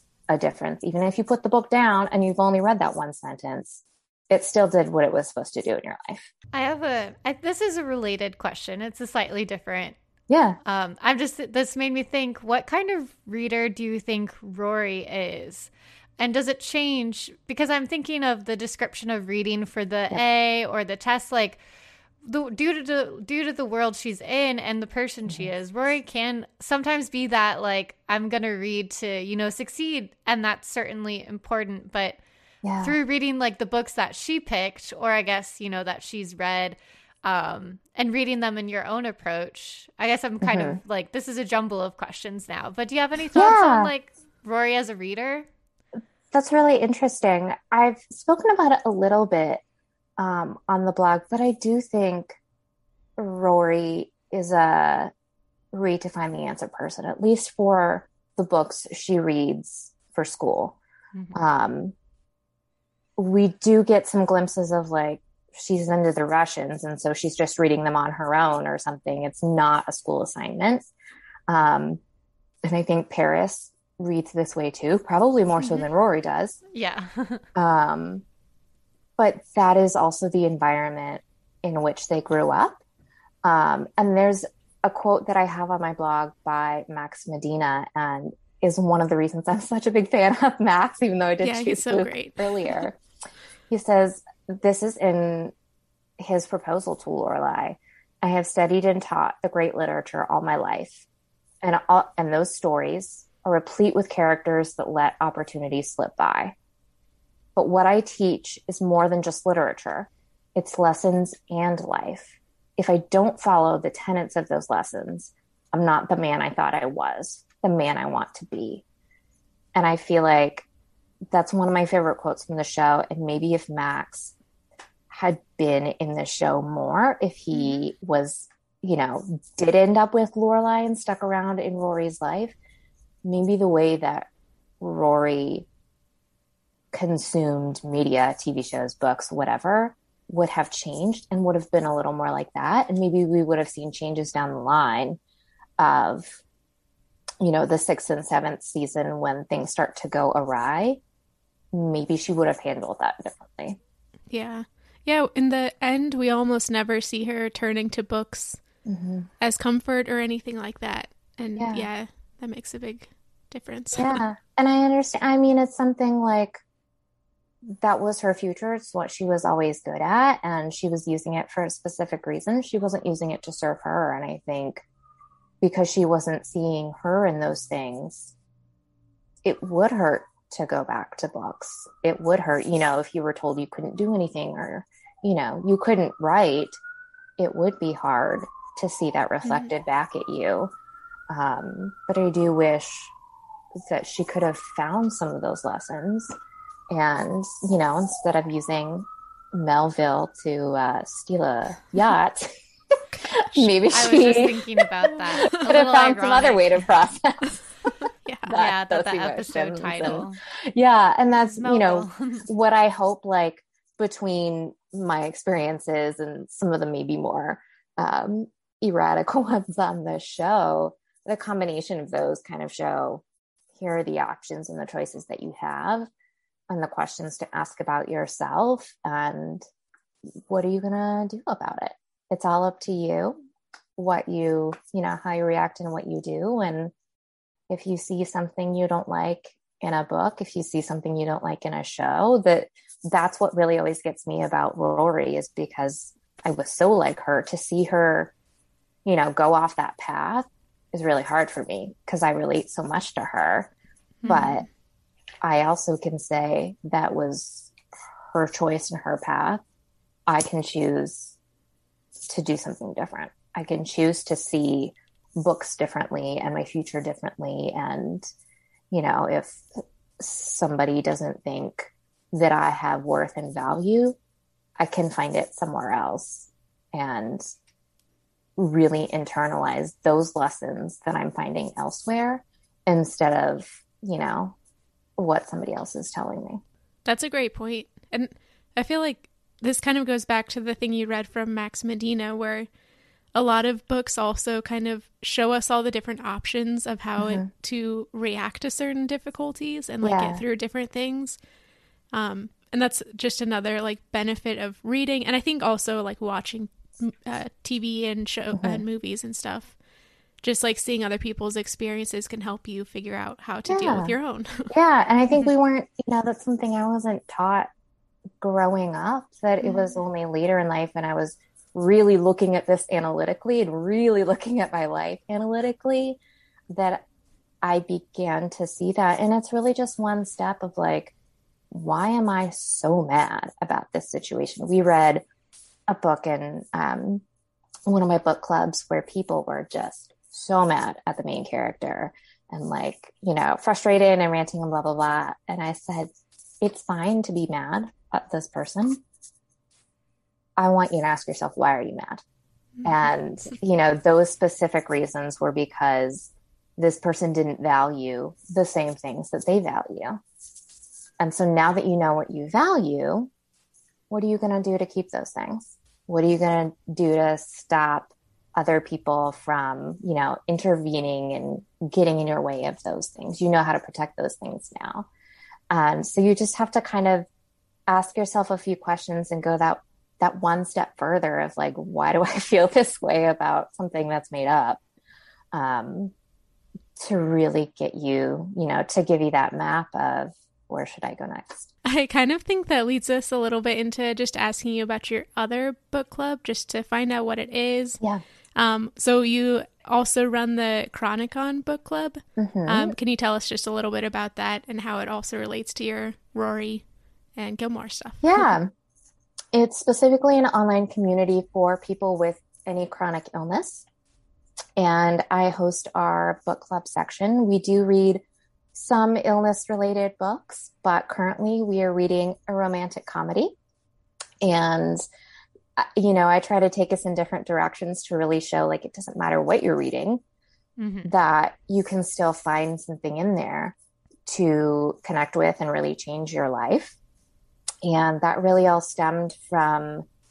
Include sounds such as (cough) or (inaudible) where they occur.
a difference. Even if you put the book down and you've only read that one sentence, it still did what it was supposed to do in your life. I have a. I, this is a related question. It's a slightly different. Yeah. Um, I'm just, this made me think what kind of reader do you think Rory is? And does it change? Because I'm thinking of the description of reading for the yeah. A or the test, like, the, due to the, due to the world she's in and the person mm-hmm. she is, Rory can sometimes be that like I'm gonna read to you know succeed, and that's certainly important. But yeah. through reading like the books that she picked, or I guess you know that she's read, um, and reading them in your own approach, I guess I'm kind mm-hmm. of like this is a jumble of questions now. But do you have any thoughts yeah. on like Rory as a reader? That's really interesting. I've spoken about it a little bit um, on the blog, but I do think Rory is a find the answer person, at least for the books she reads for school. Mm-hmm. Um, we do get some glimpses of like she's into the Russians, and so she's just reading them on her own or something. It's not a school assignment. Um, and I think Paris reads this way too, probably more so mm-hmm. than Rory does. Yeah. (laughs) um, but that is also the environment in which they grew up. Um, and there's a quote that I have on my blog by Max Medina, and is one of the reasons I'm such a big fan of Max, even though I did yeah, choose so great. earlier. (laughs) he says, This is in his proposal to Lorelai. I have studied and taught the great literature all my life, and all, and those stories are replete with characters that let opportunities slip by. But what I teach is more than just literature, it's lessons and life. If I don't follow the tenets of those lessons, I'm not the man I thought I was, the man I want to be. And I feel like that's one of my favorite quotes from the show. And maybe if Max had been in the show more, if he mm-hmm. was, you know, did end up with Lorelai and stuck around in Rory's life, maybe the way that Rory consumed media, TV shows, books, whatever, would have changed and would have been a little more like that. And maybe we would have seen changes down the line of, you know, the sixth and seventh season when things start to go awry. Maybe she would have handled that differently. Yeah. Yeah. In the end, we almost never see her turning to books mm-hmm. as comfort or anything like that. And yeah. yeah, that makes a big difference. Yeah. And I understand. I mean, it's something like that was her future. It's what she was always good at. And she was using it for a specific reason. She wasn't using it to serve her. And I think because she wasn't seeing her in those things, it would hurt to go back to books. It would hurt, you know, if you were told you couldn't do anything or, you know, you couldn't write, it would be hard to see that reflected mm-hmm. back at you. Um, but I do wish that she could have found some of those lessons and, you know, instead of using Melville to uh, steal a yacht, (laughs) maybe I was just thinking about that. (laughs) could have found ironic. some other way to process. (laughs) yeah, that, yeah, that the episode title. And, yeah, and that's you know what I hope. Like between my experiences and some of the maybe more um, erratic ones on the show, the combination of those kind of show here are the options and the choices that you have and the questions to ask about yourself and what are you going to do about it? It's all up to you what you you know how you react and what you do. And if you see something you don't like in a book if you see something you don't like in a show that that's what really always gets me about rory is because i was so like her to see her you know go off that path is really hard for me because i relate so much to her mm-hmm. but I also can say that was her choice and her path. I can choose to do something different. I can choose to see books differently and my future differently. And, you know, if somebody doesn't think that I have worth and value, I can find it somewhere else and really internalize those lessons that I'm finding elsewhere instead of, you know, what somebody else is telling me. That's a great point. And I feel like this kind of goes back to the thing you read from Max Medina, where a lot of books also kind of show us all the different options of how mm-hmm. it, to react to certain difficulties and like yeah. get through different things. Um, and that's just another like benefit of reading, and I think also like watching uh, TV and show mm-hmm. and movies and stuff. Just like seeing other people's experiences can help you figure out how to yeah. deal with your own. (laughs) yeah, and I think we weren't, you know, that's something I wasn't taught growing up. That mm-hmm. it was only later in life and I was really looking at this analytically and really (laughs) looking at my life analytically that I began to see that. And it's really just one step of like, why am I so mad about this situation? We read a book in um, one of my book clubs where people were just so mad at the main character and like, you know, frustrated and ranting and blah, blah, blah. And I said, it's fine to be mad at this person. I want you to ask yourself, why are you mad? Mm-hmm. And, you know, those specific reasons were because this person didn't value the same things that they value. And so now that you know what you value, what are you going to do to keep those things? What are you going to do to stop other people from, you know, intervening and getting in your way of those things? You know how to protect those things now. And so you just have to kind of ask yourself a few questions and go that that one step further of like, why do I (laughs) feel this way about something that's made up? Um, to really get you, you know, to give you that map of where should I go next? I kind of think that leads us a little bit into just asking you about your other book club, just to find out what it is. Yeah. Um, so you also run the Chronicon book club. Mm-hmm. Um, can you tell us just a little bit about that and how it also relates to your Rory and Gilmore stuff? Yeah. It's specifically an online community for people with any chronic illness. And I host our book club section. We do read some illness related books, but currently we are reading a romantic comedy. And, uh, you know, I try to take us in different directions to really show like it doesn't matter what you're reading, mm-hmm. that you can still find something in there to connect with and really change your life. And that really all stemmed from